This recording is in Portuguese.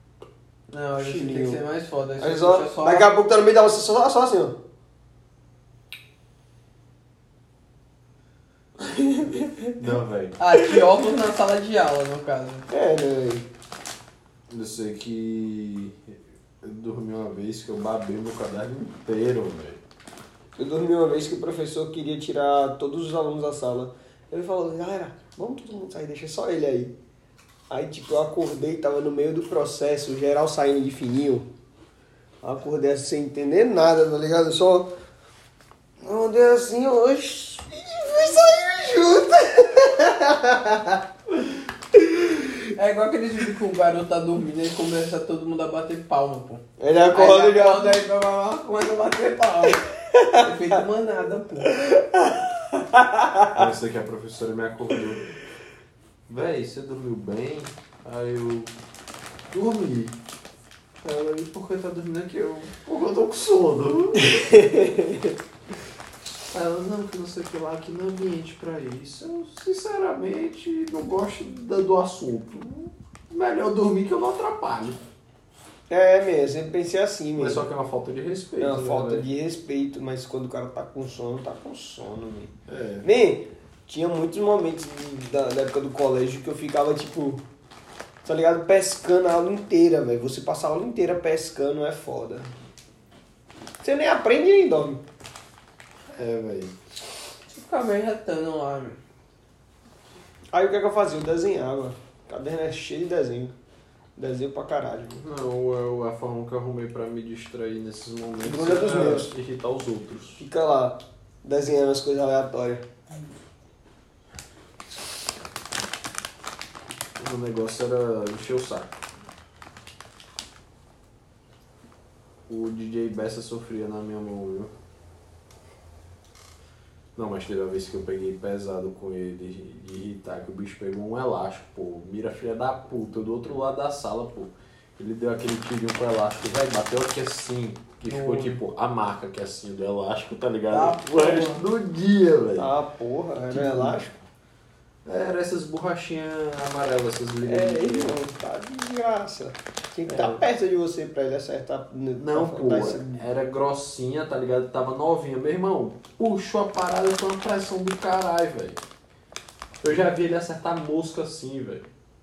Não, a gente tem que Chininho. ser mais foda. Aí Aí você só, puxa só- daqui a pouco tá no meio da aula, você só, só assim, ó. Não, velho. Ah, que óculos na sala de aula, no caso. É, né, velho? Eu sei que eu dormi uma vez que eu babei meu caderno inteiro, velho. Eu dormi uma vez que o professor queria tirar todos os alunos da sala. Ele falou, galera, vamos todo mundo sair, deixa só ele aí. Aí, tipo, eu acordei, tava no meio do processo, geral saindo de fininho. Eu acordei assim, sem entender nada, tá ligado? Eu só eu andei assim, hoje fui sair junto. É igual aqueles vídeos que o garoto tá dormindo e começa todo mundo a bater palma, pô. Ele acorda Aí e já... acorda aí, blá, blá, blá, começa a bater palma. Efeito manada, pô. Eu sei que a professora me acordou. Véi, você dormiu bem? Aí eu dormi. Ela, e por que tá dormindo aqui? Eu, porque eu tô com sono. Aí Ela, não, que não sei o que lá, que não é ambiente pra isso. Eu, sinceramente, não gosto da- do assunto. Melhor dormir que eu não atrapalho. É, mesmo, eu sempre pensei assim, Mas mesmo. só que é uma falta de respeito. É uma né, falta velho? de respeito, mas quando o cara tá com sono, tá com sono, mesmo. É. Man, tinha muitos momentos de- da, da época do colégio que eu ficava, tipo, tá ligado? Pescando a aula inteira, velho. Você passar a aula inteira pescando é foda. Você nem aprende nem dorme. É, velho. Você fica meio retando lá, meu. Aí o que, é que eu fazia? Eu desenhava. O caderno é cheio de desenho. Desenho pra caralho. mano. Não, eu, a forma que eu arrumei pra me distrair nesses momentos Brulha é dos era meus. irritar os outros. Fica lá, desenhando as coisas aleatórias. O negócio era encher o saco. O DJ Bessa sofria na minha mão, viu? Não, mas teve a vez que eu peguei pesado com ele de irritar, que o bicho pegou um elástico, pô. Mira filha da puta, do outro lado da sala, pô. Ele deu aquele tirinho com o elástico, velho, bateu aqui assim, que ficou Ui. tipo a marca que é assim do elástico, tá Ah, ligado? o resto do dia, velho. Ah, porra, era elástico. Era essas borrachinhas amarelas, essas É, ligas. ele não, tá de graça. Tinha que estar É. perto de você pra ele acertar. né, Não, pra pô, dar essa- era grossinha, tá ligado? Tava novinha. Meu irmão, puxou a parada com uma pressão do caralho, velho. Eu já vi ele acertar mosca assim, velho.